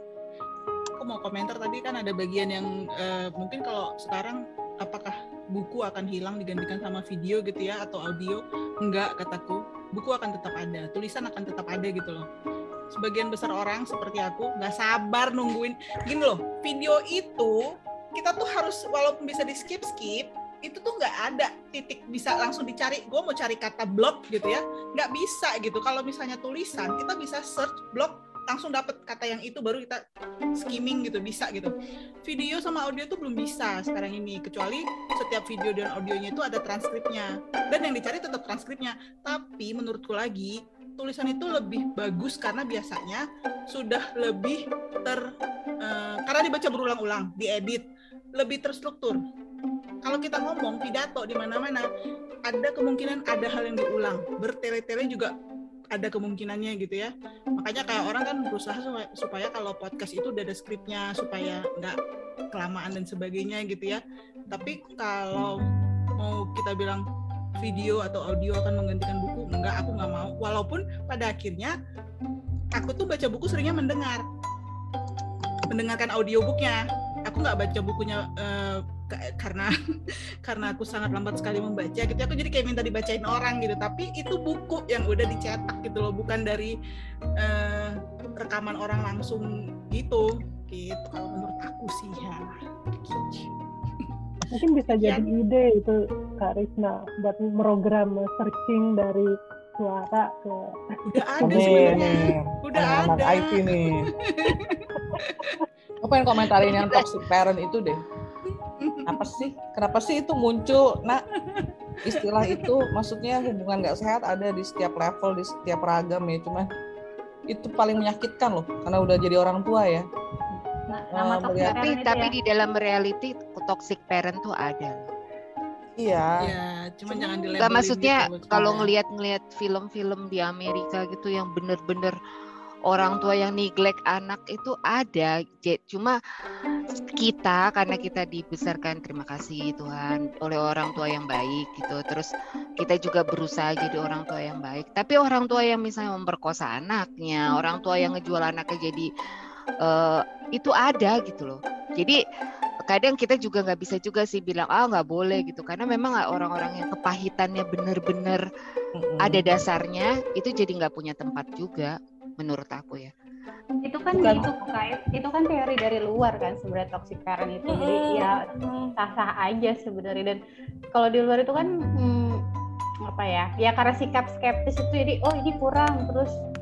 mau komentar tadi kan ada bagian yang uh, mungkin kalau sekarang apakah buku akan hilang digantikan sama video gitu ya atau audio? Enggak kataku. Buku akan tetap ada tulisan akan tetap ada gitu loh. Sebagian besar orang seperti aku nggak sabar nungguin. Gini loh video itu kita tuh harus walaupun bisa di skip skip itu tuh nggak ada titik bisa langsung dicari. Gue mau cari kata blog gitu ya nggak bisa gitu. Kalau misalnya tulisan kita bisa search blog langsung dapat kata yang itu baru kita skimming gitu bisa gitu video sama audio tuh belum bisa sekarang ini kecuali setiap video dan audionya itu ada transkripnya dan yang dicari tetap transkripnya tapi menurutku lagi tulisan itu lebih bagus karena biasanya sudah lebih ter uh, karena dibaca berulang-ulang diedit lebih terstruktur. Kalau kita ngomong pidato di mana-mana, ada kemungkinan ada hal yang diulang. Bertele-tele juga ada kemungkinannya gitu ya. Makanya kayak orang kan berusaha supaya, kalau podcast itu udah ada skripnya supaya nggak kelamaan dan sebagainya gitu ya. Tapi kalau mau kita bilang video atau audio akan menggantikan buku, enggak aku nggak mau. Walaupun pada akhirnya aku tuh baca buku seringnya mendengar, mendengarkan audiobooknya aku nggak baca bukunya uh, karena karena aku sangat lambat sekali membaca gitu aku jadi kayak minta dibacain orang gitu. Tapi itu buku yang udah dicetak gitu loh. Bukan dari uh, rekaman orang langsung gitu. Gitu kalau menurut aku sih ya. Mungkin bisa jadi ya. ide itu Kak Risna buat program searching dari suara ke udah ada sebenarnya. Udah ada. IT nih. Aku pengen komentarin yang toxic parent itu deh. Apa sih? Kenapa sih itu muncul? Nah, istilah itu maksudnya hubungan gak sehat ada di setiap level, di setiap ragam ya. Cuman itu paling menyakitkan loh, karena udah jadi orang tua ya. Nah, nama uh, tapi tapi ya. di dalam reality toxic parent tuh ada. Iya. Iya, cuman jangan dilabelin. Gak maksudnya gitu, kalau ngelihat-ngelihat film-film di Amerika gitu yang bener-bener orang tua yang neglect anak itu ada cuma kita karena kita dibesarkan terima kasih Tuhan oleh orang tua yang baik gitu. Terus kita juga berusaha jadi orang tua yang baik. Tapi orang tua yang misalnya memperkosa anaknya orang tua yang ngejual anaknya jadi uh, itu ada gitu loh. Jadi kadang kita juga nggak bisa juga sih bilang ah nggak boleh gitu. Karena memang orang-orang yang kepahitannya bener-bener ada dasarnya itu jadi nggak punya tempat juga menurut aku ya. Itu kan Bukan. itu kait itu kan teori dari luar kan sebenarnya toxic parent itu. Jadi ya sah-sah aja sebenarnya. Dan kalau di luar itu kan hmm, apa ya ya karena sikap skeptis itu jadi oh ini kurang. Terus